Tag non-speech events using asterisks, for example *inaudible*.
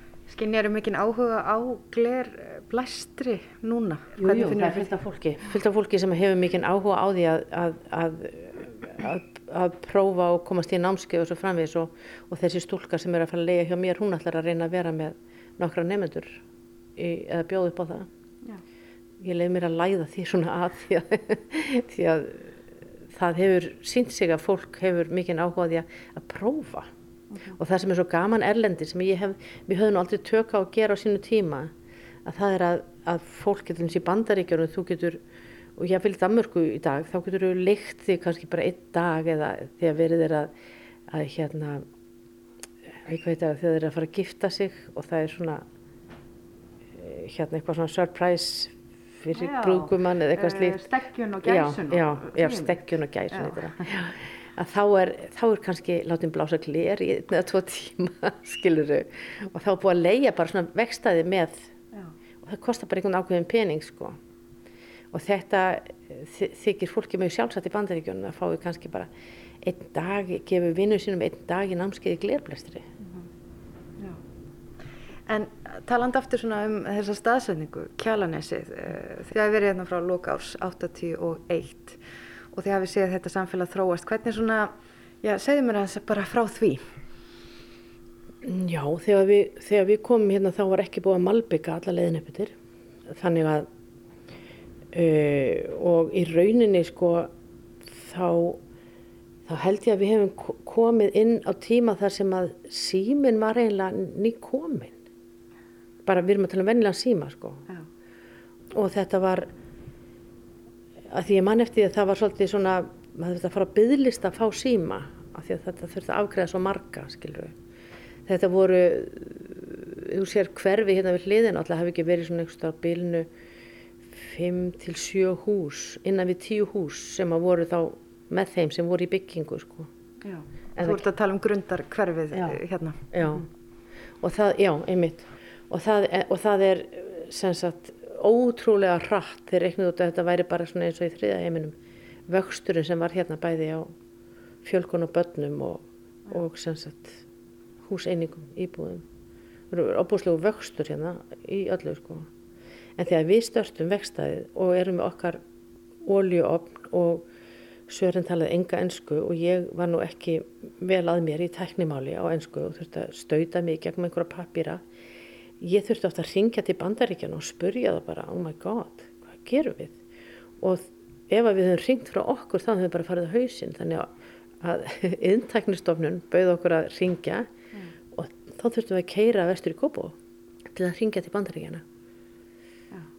Skinnjar er mikinn áhuga á gler blæstri núna? Jú, jú, það er fylgt af fólki, fylgt af fólki sem hefur mikinn áhuga á því að, að, að, að prófa og komast í námskeið og svo framvegis og, og þessi stúlka sem er að fara að lega hjá mér, hún ætlar að reyna að vera með nokkra nefnendur eða bjóða upp á það. Já. Ég leiði mér að læða því svona að, því að það hefur sínt sig að fólk hefur mikinn áhuga á því að prófa okay. og það sem er svo gaman erlendi sem ég hef, við höfum aldrei tökka að gera á sínu tíma að það er að, að fólk getur eins í bandaríkjörnum þú getur, og ég vil Danmörku í dag, þá getur þú leikt því kannski bara einn dag eða að verið er að, að hérna eitthvað þetta þegar þeir eru að fara að gifta sig og það er svona eh, hérna eitthvað svona surprise fyrir brúkumann eða eitthvað slíkt. Steggjun og gæsun. Já, já, já steggjun og gæsun eitthvað að þá er, þá er kannski látið blása glér í einn eða tvo tíma *laughs* skiluru og þá er búið að leia bara svona vextaði með Já. og það kostar bara einhvern ákveðin pening sko og þetta þykir fólki mjög sjálfsagt í bandaríkjónum að fái kannski bara einn dag, gefur vinnu sínum einn dag í námskeiði glérblæstri Já En taland aftur svona um þessa staðsendingu, kjalanesið, eh, þið hafi verið hérna frá loka árs 81 og þið hafið séð þetta samfélag þróast. Hvernig svona, já, segðu mér að bara frá því. Já, þegar við, þegar við komum hérna þá var ekki búið að malbygga alla leðin upp yfir. Þannig að, uh, og í rauninni sko, þá, þá held ég að við hefum komið inn á tíma þar sem að símin var eiginlega ný komin. Bara við erum að tala um vennilega síma sko. Já. Og þetta var að því ég man eftir því að það var svolítið svona maður þurfti að fara að byðlista að fá síma af því að þetta þurfti að afgreða svo marga skilur þetta voru þú sér hverfi hérna við hliðin alltaf hafi ekki verið svona einhverstað bilinu 5 til 7 hús innan við 10 hús sem að voru þá með þeim sem voru í byggingu sko. Já, þú ert að tala um grundar hverfið já, hérna. Já, og það, já, einmitt og það, og það er sem sagt ótrúlega hratt. Þegar reiknuð út að þetta væri bara svona eins og í þriða heiminum. Vöxturinn sem var hérna bæði á fjölkun og börnum og, og sem sagt húseiningum íbúðum. Opbúslegu vöxtur hérna í öllu sko. En þegar við störstum vextaðið og erum með okkar óljuofn og Sören talaði enga ennsku og ég var nú ekki vel að mér í tæknimáli á ennsku og þurfti að stauta mig gegn einhverja pappýra. Ég þurfti ofta að ringja til bandaríkjana og spurja það bara, oh my god, hvað gerum við? Og ef við höfum ringt frá okkur þá höfum við bara farið á hausin. Þannig að *laughs* inntæknistofnun bauð okkur að ringja mm. og þá þurftum við að keira vestur í Kópó til að ringja til bandaríkjana. Ja.